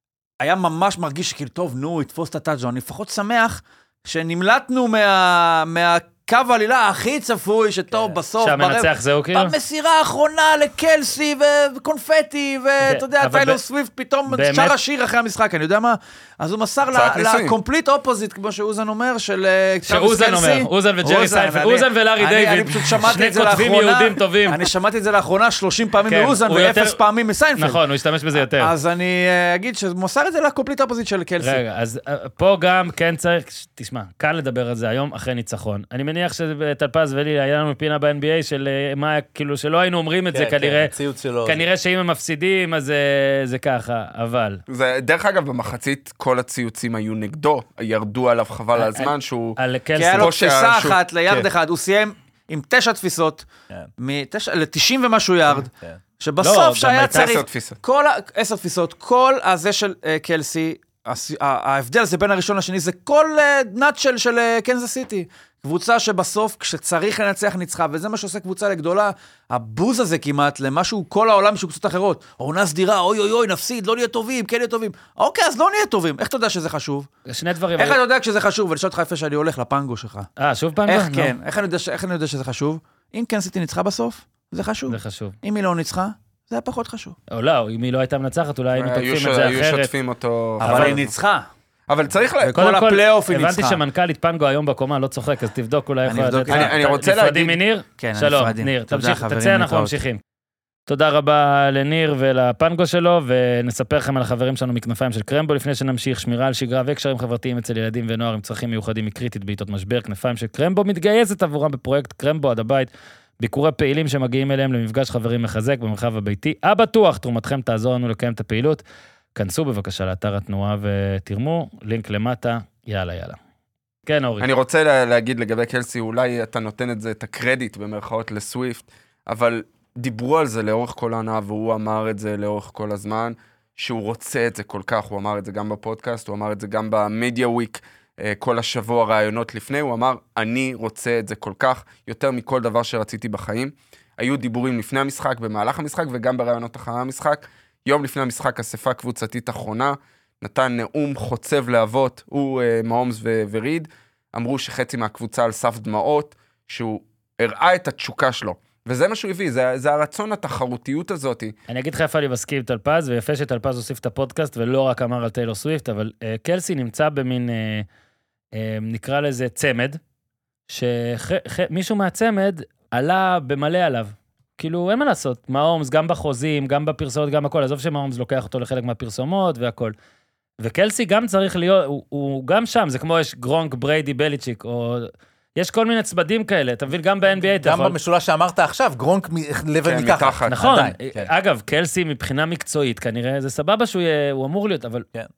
היה ממש מרגיש שכאילו, טוב, נו, יתפוס את הטאצ'דאון. אני לפחות שמח שנמלטנו מה... מהקו העלילה הכי צפוי, שטוב, בסוף, שהמנצח זהו כאילו? במסירה האחרונה לקלסי וקונפטי, ואתה יודע, אבל טיילור ב- סוויפט פתאום באמת- שר השיר אחרי המשחק, אני יודע מה? אז הוא מסר. לקומפליט אופוזיט, כמו שאוזן אומר, של אה, שאוזן. אומר, אוזן וג'רי אני- אוזן ולארי דיוויד, אני פשוט שמעתי שני את זה כותבים לאחרונה. יהודים טובים. אני שמעתי את זה לאחרונה 30 פעמים כן, מאוזן ואפס פעמים מסיינפלד. נכון, הוא השתמש בזה יותר. אז אני אה, אגיד שהוא מסר את זה לקומפליט אופוזיט של קלסי. רגע, אז אה, פה גם כן צריך, תשמע, קל לדבר על זה היום אחרי ניצחון. אני מניח שטלפז ולי, היה לנו פינה ב-NBA של מה, כאילו, שלא היינו אומרים את זה כן, כנראה. כן, ציוץ שלו. כנראה שאם הם מפסידים, אז זה ככה, אבל... דרך אגב, במחצית כל הציוצים היו נגדו, ירדו עליו חבל על- על הזמן שהוא... על כי היה לו תפיסה אחת ליארד כן. אחד, הוא סיים עם תשע תפיסות, כן. מתשע- ל-90 ומשהו יארד, כן. לא, שבסוף גם שהיה הייתה צריך, עשר תפיסות. כל. עשר תפיסות, כל הזה של אה, קלסי, ההבדל הזה בין הראשון לשני זה כל אה, נאצ'ל של אה, קנזס סיטי. קבוצה שבסוף, כשצריך לנצח, ניצחה, וזה מה שעושה קבוצה לגדולה. הבוז הזה כמעט למשהו, כל העולם של קבוצות אחרות. עונה סדירה, אוי אוי אוי, נפסיד, לא נהיה טובים, כן נהיה טובים. אוקיי, אז לא נהיה טובים. איך אתה יודע שזה חשוב? שני דברים. איך אתה יודע כשזה חשוב? ולשאול אותך איפה שאני הולך לפנגו שלך. אה, שוב פעם? איך כן? איך אני יודע ש- איך אני יודע שזה חשוב? אם קנסיטי ניצחה בסוף, זה חשוב. זה חשוב. אם היא לא ניצחה, זה היה פחות חשוב. או לא, אם היא לא הייתה מנצחת, אולי היינו היו תוקפים את זה היו אחרת. שוטפים אותו. אבל. היא ניצחה. אבל צריך ל... כל הפלייאוף היא הבנתי ניצחה. שמנכ"לית פנגו היום בקומה לא צוחק, אז תבדוק, אולי. לך. אני- רוצה נפרדים להגיד- מניר? כן, שלום, נפרדים. ניר, תמשיך, תצא, אנחנו. ממשיכים. תודה רבה לניר ולפנגו שלו, ונספר לכם על החברים שלנו מכנפיים של קרמבו לפני שנמשיך. שמירה על שגרה וקשרים חברתיים אצל ילדים ונוער עם צרכים מיוחדים היא קריטית בעיתות משבר. כנפיים של קרמבו מתגייסת עבורם בפרויקט קרמבו עד הבית. ביקורי פעילים שמגיעים אליהם למפגש חברים מחזק במרחב הביתי הבטוח. תרומתכם תעזור לנו לקיים את הפעילות. כנסו בבקשה לאתר התנועה ותרמו, לינק למטה, יאללה יאללה. כן, אורי. אני רוצה לה- להגיד לגבי קלסי, אולי אתה נותן את זה, את הקרדיט במרכאות לסוויפט, אבל דיברו על זה לאורך כל העונה, והוא אמר את זה לאורך כל הזמן, שהוא רוצה את זה כל כך, הוא אמר את זה גם בפודקאסט, הוא אמר את זה גם במדיה וויק, כל השבוע ראיונות לפני, הוא אמר, אני רוצה את זה כל כך, יותר מכל דבר שרציתי בחיים. היו דיבורים לפני המשחק, במהלך המשחק, וגם בראיונות אחרי המשחק. יום לפני המשחק, אספה קבוצתית אחרונה, נתן נאום חוצב להבות, הוא, אה, מעומס ו- וריד, אמרו שחצי מהקבוצה על סף דמעות, שהוא הראה את התשוקה שלו. וזה מה שהוא הביא, זה, זה הרצון, התחרותיות הזאת. אני אגיד לך איפה אני מסכים עם טלפז, ויפה שטלפז הוסיף את הפודקאסט ולא רק אמר על טיילור סוויפט, אבל uh, קלסי נמצא במין, uh, נקרא לזה צמד, שמישהו מהצמד עלה במלא עליו. כאילו, אין מה לעשות, מהאומס, גם בחוזים, גם בפרסומות, גם הכל, עזוב שמהאומס לוקח אותו לחלק מהפרסומות והכל. וקלסי גם צריך להיות, הוא, הוא גם שם, זה כמו יש גרונק, בריידי, בליצ'יק, או... יש כל מיני צמדים כאלה, אתה מבין? גם ב-NBA אתה גם יכול... במשולש שאמרת עכשיו, גרונק מ- לבל כן. מתחת. נכון, עדיין, כן. אגב, קלסי מבחינה מקצועית, כנראה זה סבבה שהוא יהיה, הוא אמור להיות, אבל כן.